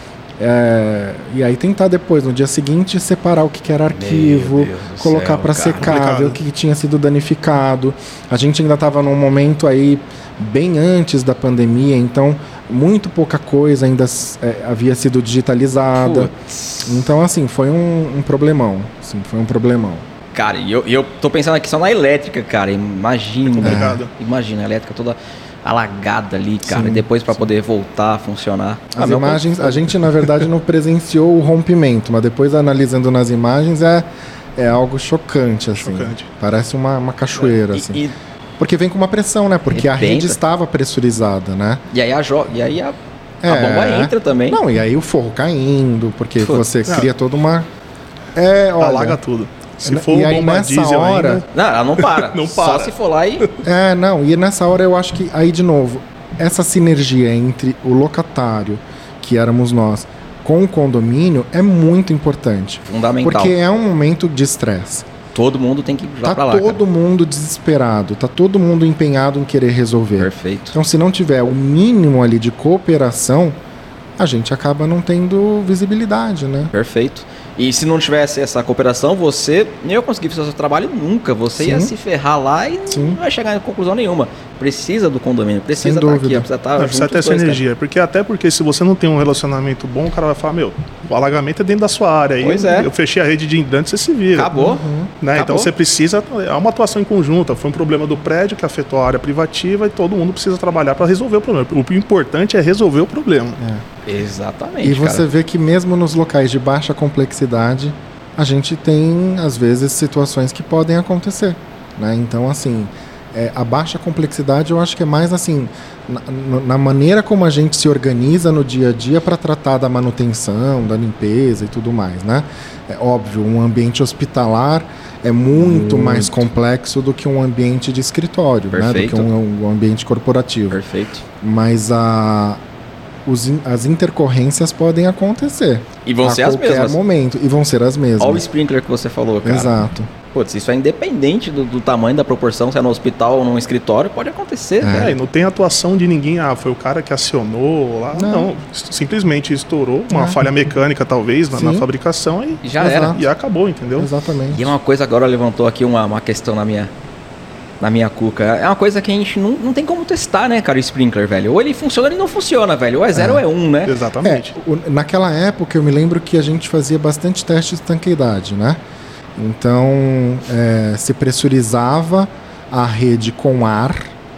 É, e aí tentar depois, no dia seguinte, separar o que, que era arquivo, colocar para secar, ver o que, que tinha sido danificado. A gente ainda estava num momento aí bem antes da pandemia, então muito pouca coisa ainda é, havia sido digitalizada. Putz. Então, assim, foi um, um problemão. Assim, foi um problemão. Cara, e eu, eu tô pensando aqui só na elétrica, cara. Imagina. É. Imagina, a elétrica toda alagada ali, cara, sim, e depois para poder voltar a funcionar. As ah, imagens, a gente na verdade não presenciou o rompimento, mas depois analisando nas imagens é, é algo chocante, assim. Chocante. Parece uma, uma cachoeira, assim. E, porque vem com uma pressão, né? Porque a rede estava pressurizada, né? E aí a, jo e aí a, é, a bomba entra também. Não, e aí o forro caindo, porque você cria toda uma. É, olha, Alaga tudo. Se for e aí nessa hora. Ainda... Não, ela não para. não para. Só se for lá e. É, não. E nessa hora eu acho que aí de novo essa sinergia entre o locatário, que éramos nós, com o condomínio é muito importante. Fundamental. Porque é um momento de estresse. Todo mundo tem que ir tá pra lá. Tá todo cara. mundo desesperado, tá todo mundo empenhado em querer resolver. Perfeito. Então, se não tiver o mínimo ali de cooperação, a gente acaba não tendo visibilidade, né? Perfeito. E se não tivesse essa cooperação, você nem ia conseguir fazer o seu trabalho nunca. Você Sim. ia se ferrar lá e Sim. não vai chegar em conclusão nenhuma. Precisa do condomínio, precisa estar aqui, precisa estar não, Precisa ter essa energia. Cara. Porque até porque se você não tem um relacionamento bom, o cara vai falar, meu, o alagamento é dentro da sua área. Pois é. Eu fechei a rede de hidrantes, você se vira. Acabou. Uhum. Né? Acabou. Então você precisa. É uma atuação em conjunta. Foi um problema do prédio que afetou a área privativa e todo mundo precisa trabalhar para resolver o problema. O importante é resolver o problema. É. Exatamente. E você cara. vê que mesmo nos locais de baixa complexidade, a gente tem, às vezes, situações que podem acontecer. Né? Então, assim, é, a baixa complexidade eu acho que é mais assim, na, na, maneira como a gente se organiza no dia a dia para tratar da manutenção, da limpeza e tudo mais. Né? É óbvio, um ambiente hospitalar é muito, muito. mais complexo do que um ambiente de escritório, né? do que um, um ambiente corporativo. Perfeito. Mas a, os, as intercorrências podem acontecer. E vão ser as mesmas. A qualquer momento. E vão ser as mesmas. Olha o sprinkler que você falou, cara. Exato. Putz, isso é independente do, do, tamanho da proporção, se é no hospital ou num escritório, pode acontecer. É, e não tem atuação de ninguém, ah, foi o cara que acionou lá. Não, não simplesmente estourou, uma é. falha mecânica talvez na, na fabricação e já era. E acabou, entendeu? Exatamente. E uma coisa agora levantou aqui uma, uma questão na minha, na minha cuca. É uma coisa que a gente não, não tem como testar, né, cara, o sprinkler, velho. Ou ele funciona ou ele não funciona, velho. Ou é zero é. ou é um, né? Exatamente. É, o, naquela época eu me lembro que a gente fazia bastante testes de tanqueidade, né? Então é, se pressurizava a rede com ar,